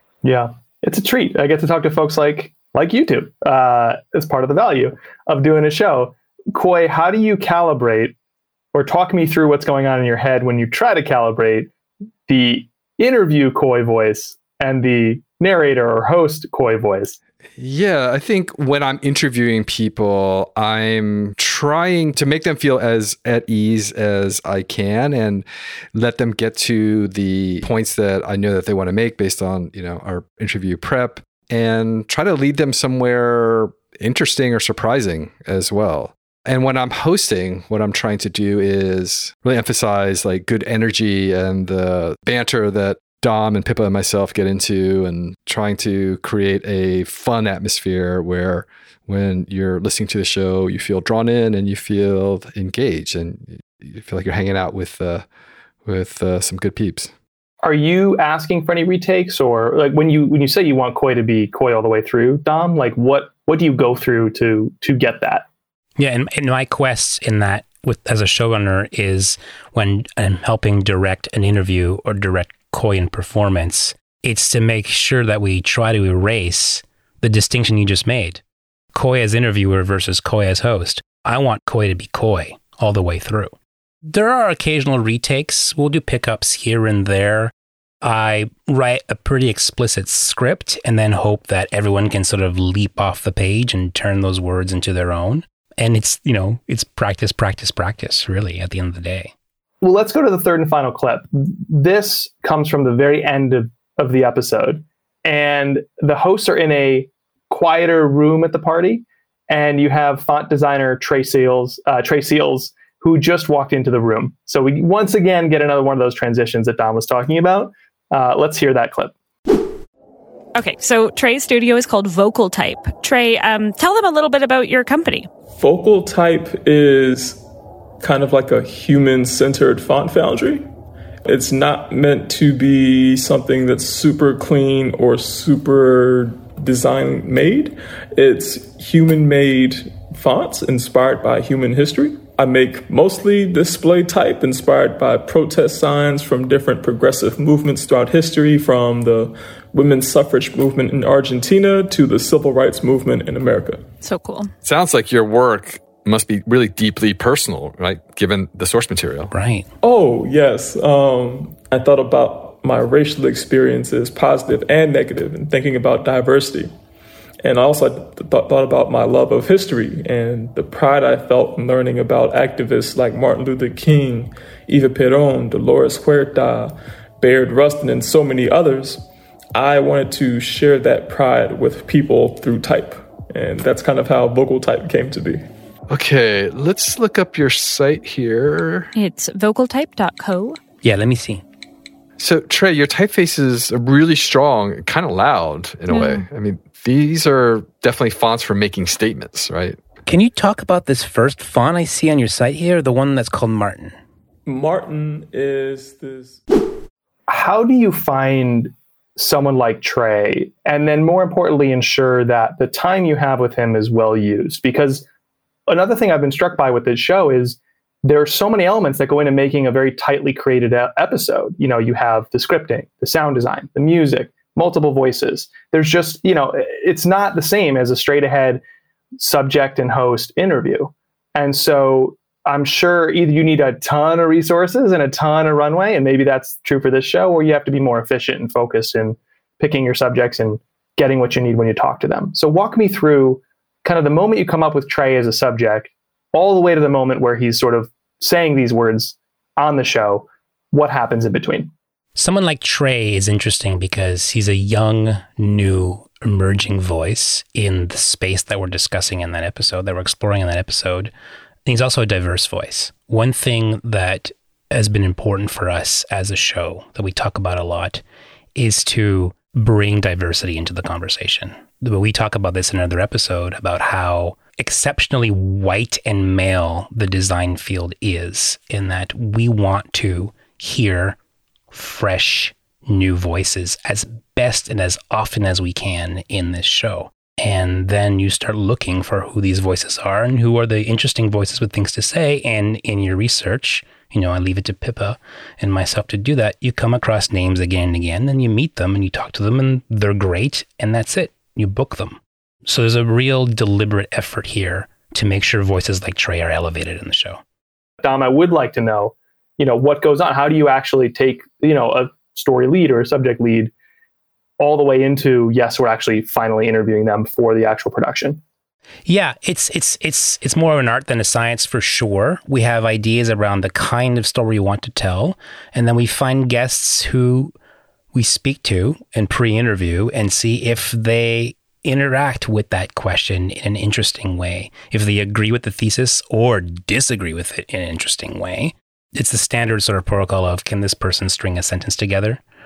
Yeah, it's a treat. I get to talk to folks like like YouTube. Uh, as part of the value of doing a show. Khoi, how do you calibrate or talk me through what's going on in your head when you try to calibrate the interview Khoi voice and the narrator or host Khoi voice. Yeah, I think when I'm interviewing people, I'm trying to make them feel as at ease as I can and let them get to the points that I know that they want to make based on, you know, our interview prep and try to lead them somewhere interesting or surprising as well. And when I'm hosting, what I'm trying to do is really emphasize like good energy and the banter that Dom and Pippa and myself get into and trying to create a fun atmosphere where when you're listening to the show, you feel drawn in and you feel engaged and you feel like you're hanging out with uh, with uh, some good peeps. Are you asking for any retakes or like when you when you say you want Khoi to be Khoi all the way through, Dom, like what what do you go through to to get that? Yeah, and, and my quest in that with as a showrunner is when I'm helping direct an interview or direct Khoi in performance, it's to make sure that we try to erase the distinction you just made. Khoi as interviewer versus Khoi as host. I want Khoi to be Khoi all the way through. There are occasional retakes. We'll do pickups here and there. I write a pretty explicit script and then hope that everyone can sort of leap off the page and turn those words into their own and it's you know it's practice practice practice really at the end of the day. Well let's go to the third and final clip. This comes from the very end of, of the episode. And the hosts are in a quieter room at the party. And you have font designer trey seals uh, trey seals who just walked into the room. So we once again get another one of those transitions that don was talking about. Uh, let's hear that clip Okay, so Trey's studio is called Vocal Type. Trey, um, tell them a little bit about your company. Vocal Type is kind of like a human centered font foundry. It's not meant to be something that's super clean or super design made. It's human made fonts inspired by human history. I make mostly display type inspired by protest signs from different progressive movements throughout history, from the women's suffrage movement in Argentina to the civil rights movement in America. So cool. Sounds like your work must be really deeply personal, right? Given the source material. Right. Oh, yes. Um, I thought about my racial experiences, positive and negative, and thinking about diversity. And I also th- thought about my love of history and the pride I felt in learning about activists like Martin Luther King, Eva Peron, Dolores Huerta, Bayard Rustin, and so many others. I wanted to share that pride with people through type. And that's kind of how vocal type came to be. Okay, let's look up your site here. It's vocaltype.co. Yeah, let me see. So, Trey, your typeface is really strong, kind of loud in a yeah. way. I mean, these are definitely fonts for making statements, right? Can you talk about this first font I see on your site here, the one that's called Martin? Martin is this. How do you find someone like Trey, and then more importantly, ensure that the time you have with him is well used. Because another thing I've been struck by with this show is there are so many elements that go into making a very tightly created episode. You know, you have the scripting, the sound design, the music, multiple voices. There's just, you know, it's not the same as a straight ahead subject and host interview. And so I'm sure either you need a ton of resources and a ton of runway, and maybe that's true for this show, or you have to be more efficient and focused in picking your subjects and getting what you need when you talk to them. So walk me through kind of the moment you come up with Trey as a subject, all the way to the moment where he's sort of saying these words on the show. What happens in between? Someone like Trey is interesting because he's a young, new, emerging voice in the space that we're discussing in that episode, that we're exploring in that episode. He's also a diverse voice. One thing that has been important for us as a show that we talk about a lot is to bring diversity into the conversation. We talk about this in another episode about how exceptionally white and male the design field is, in that we want to hear fresh, new voices as best and as often as we can in this show. And then you start looking for who these voices are and who are the interesting voices with things to say. And in your research, you know, I leave it to Pippa and myself to do that. You come across names again and again, and you meet them and you talk to them, and they're great. And that's it. You book them. So there's a real deliberate effort here to make sure voices like Trey are elevated in the show. Dom, I would like to know you know what goes on how do you actually take you know a story lead or a subject lead all the way into yes we're actually finally interviewing them for the actual production yeah, it's it's it's it's more of an art than a science for sure. We have ideas around the kind of story we want to tell, and then we find guests who we speak to and pre-interview and see if they interact with that question in an interesting way, if they agree with the thesis or disagree with it in an interesting way it's the standard sort of protocol of can this person string a sentence together?